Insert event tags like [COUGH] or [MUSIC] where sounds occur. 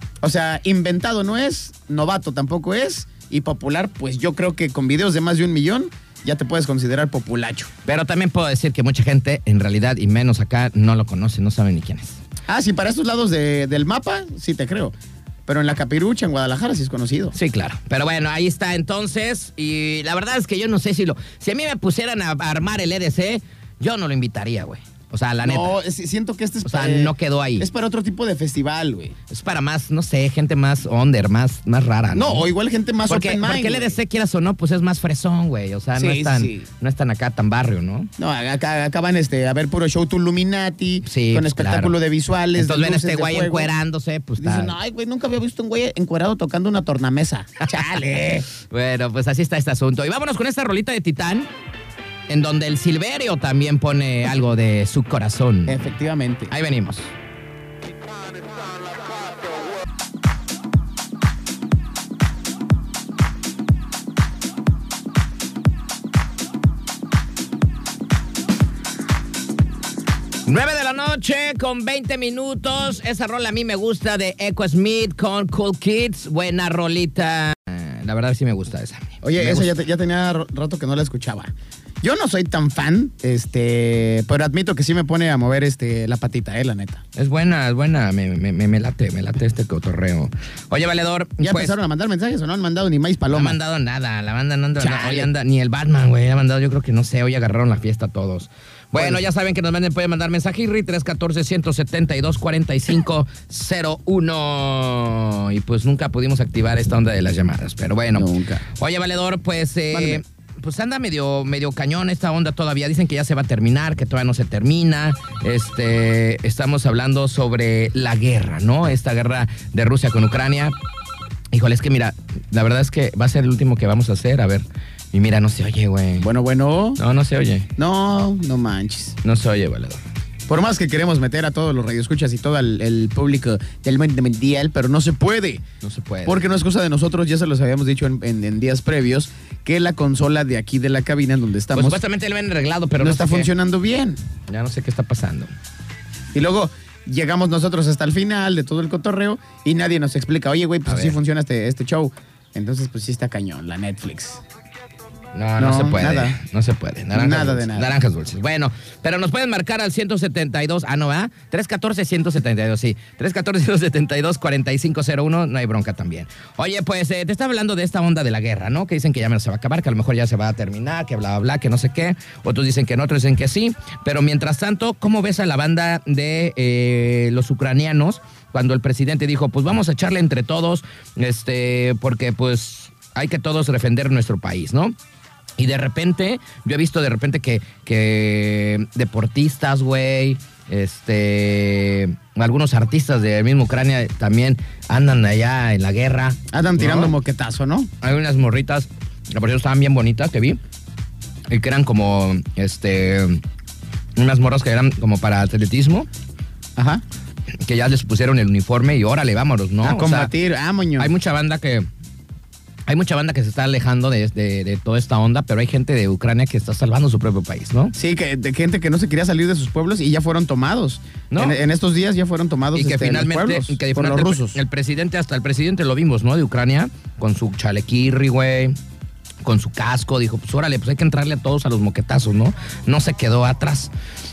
O sea, inventado no es, novato tampoco es y popular, pues yo creo que con videos de más de un millón ya te puedes considerar populacho. Pero también puedo decir que mucha gente, en realidad, y menos acá, no lo conoce, no sabe ni quién es. Ah, sí, para estos lados de- del mapa, sí te creo. Pero en la Capirucha, en Guadalajara, sí es conocido. Sí, claro. Pero bueno, ahí está entonces. Y la verdad es que yo no sé si lo. Si a mí me pusieran a armar el EDC, yo no lo invitaría, güey. O sea, la neta. no, es- siento que este es O sea, para- no quedó ahí. Es para otro tipo de festival, güey. Es para más, no sé, gente más under, más, más rara. No, Ah, No, o igual gente más porque, open mind. porque el güey. EDC, quieras o no, pues es más fresón, güey. O sea, no, Sí, es tan, sí. no es tan acá, tan barrio, ¿no? No, acá, acá van este, a ver puro show Tuluminati, Sí, con pues, espectáculo claro. de visuales. Entonces de ven a luces, este de güey fuego. encuerándose, pues está. Dicen, ay, güey, nunca había visto un güey encuerado tocando una tornamesa. ¡Chale! [LAUGHS] Bueno, pues así está este asunto. Y vámonos con esta rolita de Titán, en donde el Silverio también pone algo de su corazón. Efectivamente. Ahí venimos. Nueve de la noche con 20 minutos. Esa rola a mí me gusta de Echo Smith con Cool Kids. Buena rolita. Eh, La verdad sí me gusta esa. Oye, Me esa gusta. ya, te- ya tenía ro- rato que no la escuchaba. Yo no soy tan fan, este, pero admito que sí me pone a mover este, la patita, eh, la neta. Es buena, es buena. Me, me- me- me late, me late este cotorreo. Oye, valedor. ¿Ya pues, empezaron a mandar mensajes o no han mandado ni maíz No han paloma? mandado nada, la banda no anda, no- Chale. hoy anda- ni el Batman, güey, ha mandado, yo creo que no sé, hoy agarraron la fiesta todos. Bueno, Bueno. ya saben que nos manden, pueden mandar mensaje IRRI 314-172-4501. Y pues nunca pudimos activar esta onda de las llamadas, pero bueno. Nunca. Oye, Valedor, pues... eh, Mándeme. pues anda medio, medio cañón esta onda todavía. Dicen que ya se va a terminar, que todavía no se termina. Este, estamos hablando sobre la guerra, ¿no? Esta guerra de Rusia con Ucrania. Híjole, es que mira, la verdad es que va a ser el último que vamos a hacer. A ver. Y mira, no se oye, güey. Bueno, bueno. No, no se oye. No, no manches. No se oye, valedor. Por más que queremos meter a todos los radioescuchas y todo el, el público del mundo mundial, pero no se puede. No se puede. Pues Porque no es cosa de nosotros, ya se los habíamos dicho en, en- en días previos, que la consola de aquí de la cabina en donde Pues estamos supuestamente lo han arreglado, pero no, no, está sé qué. funcionando bien. Ya no sé qué está pasando. Y luego llegamos nosotros hasta el final de todo el cotorreo y nadie nos explica, oye, güey, pues A así ver. funciona este, este show. Entonces, pues sí está cañón, la Netflix. No, no, No, se puede. nada. No se puede. Naranjas Nada de dulces, nada. Naranjas dulces. Bueno, pero nos pueden marcar al 172. Ah, no, ¿verdad? 314-172, sí. 314-172-4501. No hay bronca también. Oye, pues eh, te estaba hablando de esta onda de la guerra, ¿no? Que dicen que ya no se va a acabar, que a lo mejor ya se va a terminar, que bla, bla, bla, que no sé qué. Otros dicen que no, otros dicen que sí. Pero mientras tanto, ¿cómo ves a la banda de eh, los ucranianos cuando el presidente dijo, pues vamos a echarle entre todos, este, porque pues hay que todos defender nuestro país, ¿no? Y de repente, yo he visto de repente que, que deportistas, güey, este, algunos artistas de mismo Ucrania también andan allá en la guerra. Andan ¿no? tirando moquetazo, ¿no? Hay unas morritas, que por cierto estaban bien bonitas que vi, y que eran como, este, unas morras que eran como para atletismo, Ajá. que ya les pusieron el uniforme y órale, vámonos, ¿no? A O sea, combatir, ah, moño. hay mucha banda que. Hay mucha banda que se está alejando de, de- de toda esta onda, pero hay gente de Ucrania que está salvando su propio país, ¿no? Sí, que, de gente que no se quería salir de sus pueblos y ya fueron tomados. No. En, en estos días ya fueron tomados Y que este, finalmente, los pueblos y que por los finalmente el- rusos. El, presidente, hasta el presidente lo vimos, ¿no? De Ucrania, con su chalequirri, güey, con su casco, dijo, pues órale, pues hay que entrarle a todos a los moquetazos, ¿no? No se quedó atrás.